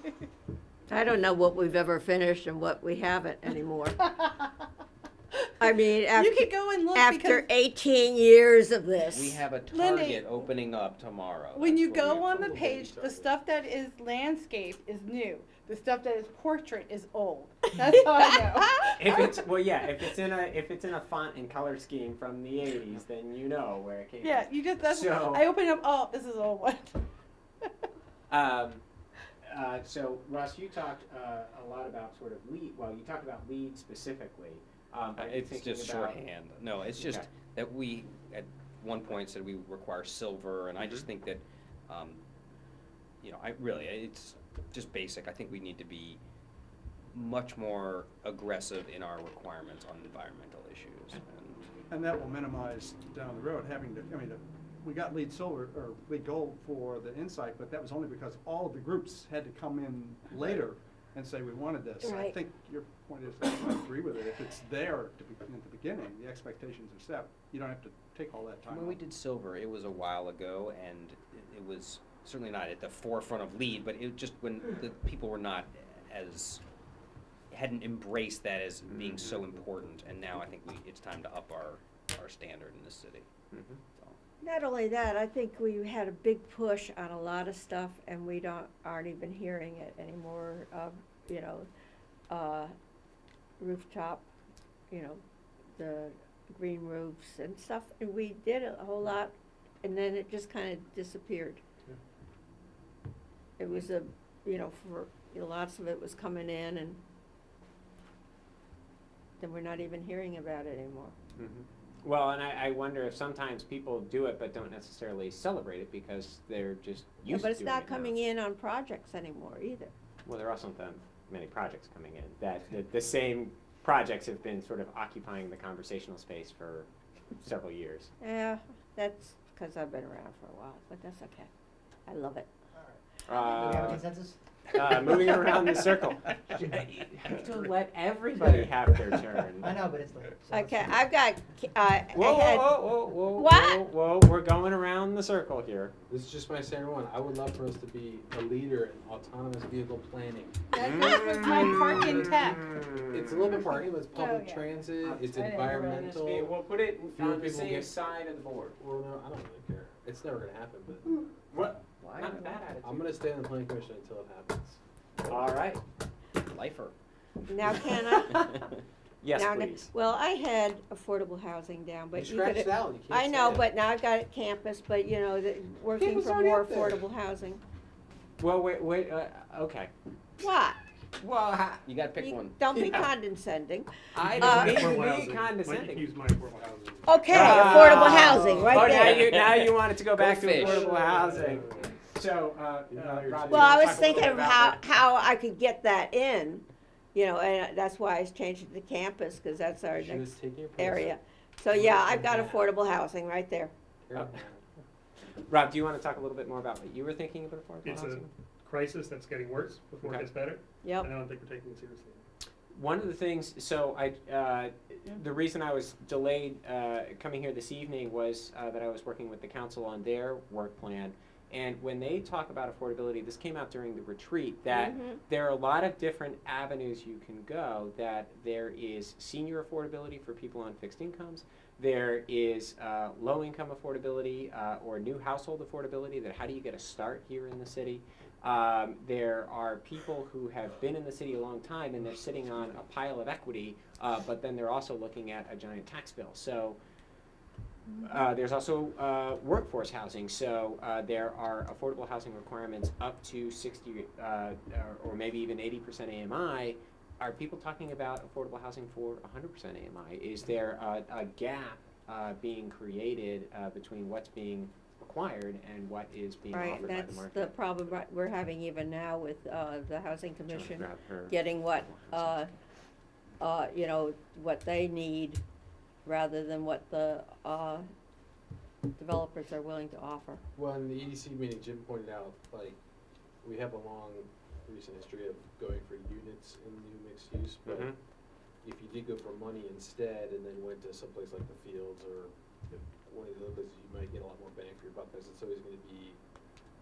I don't know what we've ever finished and what we haven't anymore. I mean, after, you could go and look after because 18 years of this. We have a Lindy, target opening up tomorrow. when That's you what go we- on the we'll page, get the started. stuff that is landscape is new. The stuff that is portrait is old. That's how I know. If it's well, yeah. If it's in a if it's in a font and color scheme from the '80s, then you know where it came. Yeah, you just that's So- I open up. Oh, this is an old one. From. Um, uh, so Russ, you talked uh, a lot about sort of lead. Well, you talked about lead specifically. Um, Uh, are you It's thinking just about- shorthand. No, it's just Okay. that we, at one point said we require silver, and I Mm-hmm. just think that, um, you know, I really, it's just basic. I think we need to be much more aggressive in our requirements on environmental issues. And And that will minimize down the road having to, I mean, we got lead silver or lead gold for the insight, but that was only because all of the groups had to come in later and say we wanted this. I Right. think your point is, I agree with it. If it's there to be, at the beginning, the expectations are set. You don't have to take all that time. When we did silver, it was a while ago, and it- it was certainly not at the forefront of lead, but it just, when the people were not as, hadn't embraced that as being so important, and now I think we, it's time to up our, our standard in this city. Mm-hmm. Mhm. So, Not only that, I think we had a big push on a lot of stuff and we don't, aren't even hearing it anymore, um, you know, uh, rooftop, you know, the green roofs and stuff, and we did a whole lot, and then it just kinda disappeared. Yeah. It was a, you know, for, you know, lots of it was coming in and then we're not even hearing about it anymore. Mhm. Well, and I, I wonder if sometimes people do it but don't necessarily celebrate it because they're just Yeah, used but to it's doing not it now. coming in on projects anymore either. Well, there are also not that many projects coming in that the, the same projects have been sort of occupying the conversational space for several years. Yeah, that's because I've been around for a while, but that's okay. I love it. Do we have a Uh, consensus? uh, moving around the circle. You have to let everybody have their turn. I know, but it's late. so let's Okay, do it. I've got, ki- uh, I, I Whoa, whoa, had, whoa, whoa, whoa, What? whoa, We're going around the circle here. This is just my second one. I would love for us to be a leader in autonomous vehicle planning. That, that was my park in tech. Mm. It's a little bit parking, but it's public Oh, yeah. transit, it's I didn't realize environmental. We'll put it Fewer on the people same get- side of the board. Well, no, I don't really care. It's never gonna happen, but Hmm. What? Why? Not a bad attitude. I'm gonna stay on the planning commission until it happens. All right. Lifer. now can I? Yes, Now- please. Well, I had affordable housing down, You but you scratched could, it out, you can't I say know, it. but now I've got it campus, but you know, the, working Campus for already more up there. affordable housing. Well, wait, wait. Uh, okay. What? Well, ha- You gotta pick You- one. Don't be Yeah. condescending. I Uh, didn't mean Affordable to housing. be Like, condescending. Use my affordable housing. Okay, Ah. affordable housing, oh, right now there. you now you wanted to go back to fish. affordable housing. So, uh, uh, Yeah, you're Rob, too- you Well, I was wanna talk a little thinking bit of about how, that? how I could get that in, you know, and uh, that's why I changed it to campus, because that's our She was next taking your place. area. So, yeah, I've got affordable housing right there. Uh, Rob, do you want to talk a little bit more about what you were thinking about affordable It's a- housing? crisis that's getting worse before Okay. it gets better. Yep. And I don't think we're taking it seriously. One of the things, so I, uh, the reason I was delayed uh, coming here this evening was uh, that I was working with the council on their work plan. And when they talk about affordability, this came out during the retreat, that Mhm. there are a lot of different avenues you can go. That there is senior affordability for people on fixed incomes. There is uh, low income affordability uh, or new household affordability. That how do you get a start here in the city? Um, there are people who have been in the city a long time and they're sitting on a pile of equity, uh, but then they're also looking at a giant tax bill. So. Uh, there's also uh, workforce housing. So uh, there are affordable housing requirements up to 60 uh, or, or maybe even 80% AMI. Are people talking about affordable housing for 100% AMI? Is there a, a gap uh, being created uh, between what's being required and what is being Right, offered that's by the the market? problem right- we're having even now with, uh, the housing Trying to commission, grab her. getting what, uh, uh, you know, what they need rather than what the, uh, developers are willing to offer. Well, in the EDC meeting, Jim pointed out, like, we have a long recent history of going for units in new mixed use, but Mhm. if you did go for money instead and then went to someplace like the Fields or if one of the other places, you might get a lot more bang for your buck because it's always going to be